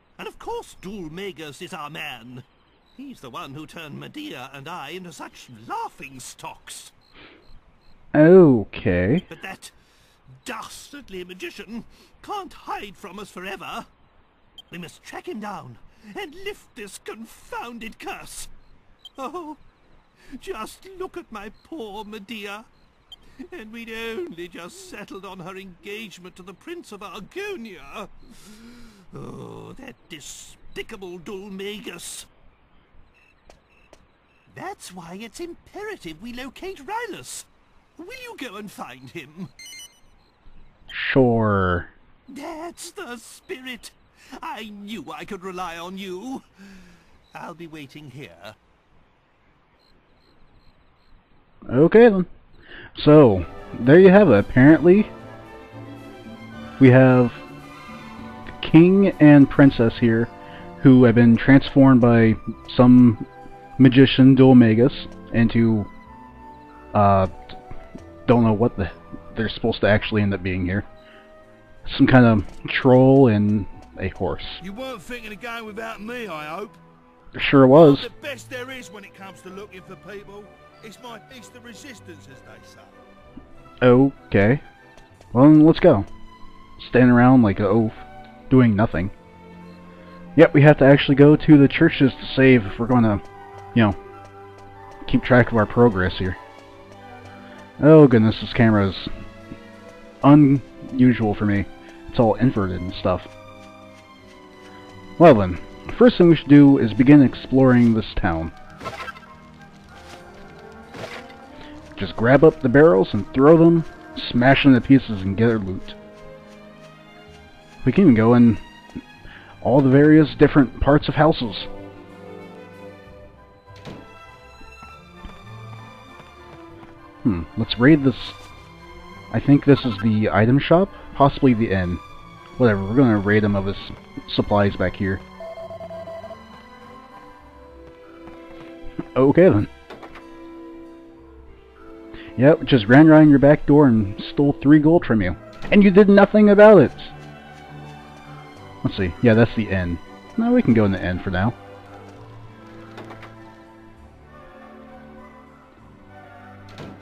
And of course Dhoulmagus is our man. He's the one who turned Medea and I into such laughing stocks. Okay. But that dastardly magician can't hide from us forever. We must track him down and lift this confounded curse. Oh, just look at my poor Medea. And we'd only just settled on her engagement to the Prince of Argonia. Oh, that despicable Dhoulmagus. That's why it's imperative we locate Rylus. Will you go and find him? Sure. That's the spirit. I knew I could rely on you. I'll be waiting here. Okay then. So, there you have it. Apparently, we have king and princess here who have been transformed by some magician Dhoulmagus into uh don't know what the they're supposed to actually end up being here. Some kind of troll and a horse. You weren't thinking of going without me, I hope. Sure was. The best there is when it comes to looking for people. It's my piece of resistance, as they say. Okay. Well, then let's go. Standing around like a oaf, doing nothing. Yep, we have to actually go to the churches to save if we're going to, you know, keep track of our progress here. Oh goodness, this camera is unusual for me. It's all inverted and stuff. Well then, first thing we should do is begin exploring this town. Just grab up the barrels and throw them, smash them to pieces and get our loot. We can even go in all the various different parts of houses. Hmm, let's raid this. I think this is the item shop, possibly the inn. Whatever, we're gonna raid him of his supplies back here. Okay then. Yep, just ran around your back door and stole three gold from you. And you did nothing about it! Let's see. Yeah, that's the end. No, we can go in the end for now.